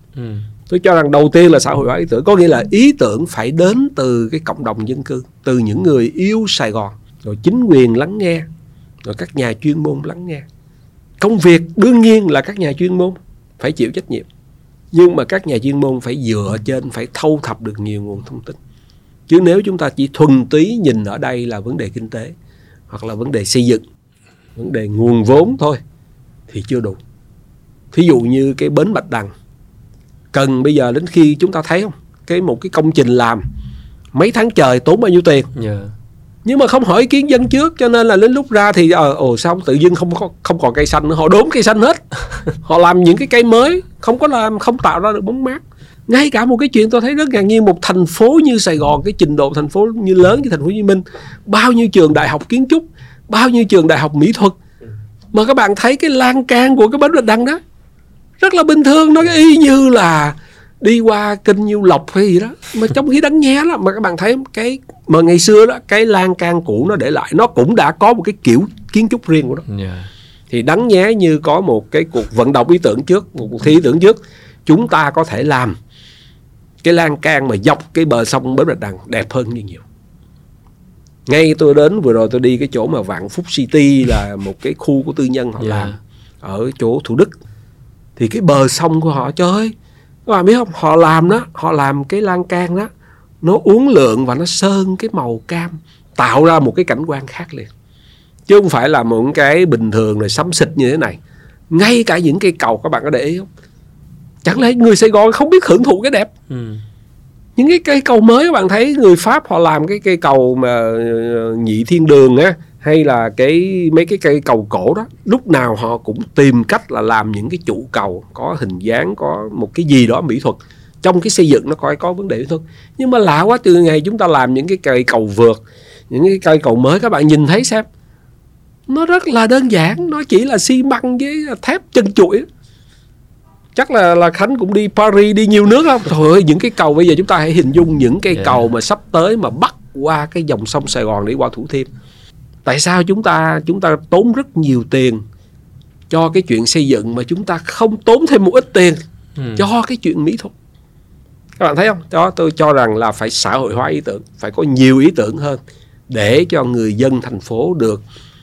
Ừ tôi cho rằng đầu tiên là xã hội hóa ý tưởng, có nghĩa là ý tưởng phải đến từ cái cộng đồng dân cư, từ những người yêu Sài Gòn, rồi chính quyền lắng nghe, rồi các nhà chuyên môn lắng nghe. Công việc đương nhiên là các nhà chuyên môn phải chịu trách nhiệm, nhưng mà các nhà chuyên môn phải dựa trên, phải thâu thập được nhiều nguồn thông tin. Chứ nếu chúng ta chỉ thuần túy nhìn ở đây là vấn đề kinh tế, hoặc là vấn đề xây dựng, vấn đề nguồn vốn thôi, thì chưa đủ. Thí dụ như cái bến bạch đằng cần bây giờ đến khi chúng ta thấy không? Cái một cái công trình làm mấy tháng trời tốn bao nhiêu tiền? Dạ. Nhưng mà không hỏi ý kiến dân trước cho nên là đến lúc ra thì ờ ồ sao tự dưng không có không còn cây xanh nữa? Họ đốn cây xanh hết. Họ làm những cái cây mới không có làm không tạo ra được bóng mát. Ngay cả một cái chuyện tôi thấy rất ngạc nhiên một thành phố như Sài Gòn cái trình độ thành phố như lớn như thành phố Hồ Chí Minh bao nhiêu trường đại học kiến trúc bao nhiêu trường đại học mỹ thuật. Mà các bạn thấy cái lan can của cái bến bạch đằng đó rất là bình thường nó y như là đi qua kênh nhiêu lộc hay gì đó. Mà trong khi đáng nhé đó mà các bạn thấy cái mà ngày xưa đó cái lan can cũ nó để lại nó cũng đã có một cái kiểu kiến trúc riêng của nó. Dạ. Thì đáng nhé như có một cái cuộc vận động ý tưởng trước một cuộc thi ý tưởng trước chúng ta có thể làm cái lan can mà dọc cái bờ sông bến bạch đằng đẹp hơn như nhiều. Ngay tôi đến vừa rồi tôi đi cái chỗ mà Vạn Phúc City là một cái khu của tư nhân họ Dạ. làm ở chỗ Thủ Đức thì cái bờ sông của họ trời ơi các bạn biết không? Họ làm đó họ làm cái lan can đó. Nó uốn lượn và nó sơn cái màu cam tạo ra một cái cảnh quan khác liền. Chứ không phải là một cái bình thường rồi xăm xịt như thế này. Ngay cả những cây cầu các bạn có để ý không? Chẳng lẽ người Sài Gòn không biết hưởng thụ cái đẹp? Ừ. những cái cây cầu mới các bạn thấy người Pháp họ làm cái cây cầu mà ờ, nhị thiên đường á hay là cái mấy cái cây cầu cổ đó lúc nào họ cũng tìm cách là làm những cái trụ cầu có hình dáng có một cái gì đó mỹ thuật. Trong cái xây dựng nó coi có vấn đề mỹ thuật. Nhưng mà lạ quá từ ngày chúng ta làm những cái cây cầu vượt những cái cây cầu mới các bạn nhìn thấy xem nó rất là đơn giản nó chỉ là xi măng với thép chân chuỗi. Chắc là là khánh cũng đi paris đi nhiều nước không trời ơi những cái cầu bây giờ chúng ta hãy hình dung những cây Yeah. cầu mà sắp tới mà bắt qua cái dòng sông sài gòn để qua thủ thiêm tại sao chúng ta chúng ta tốn rất nhiều tiền cho cái chuyện xây dựng mà chúng ta không tốn thêm một ít tiền Ừ. cho cái chuyện mỹ thuật các bạn thấy không đó tôi cho rằng là phải xã hội hóa ý tưởng phải có nhiều ý tưởng hơn để cho người dân thành phố được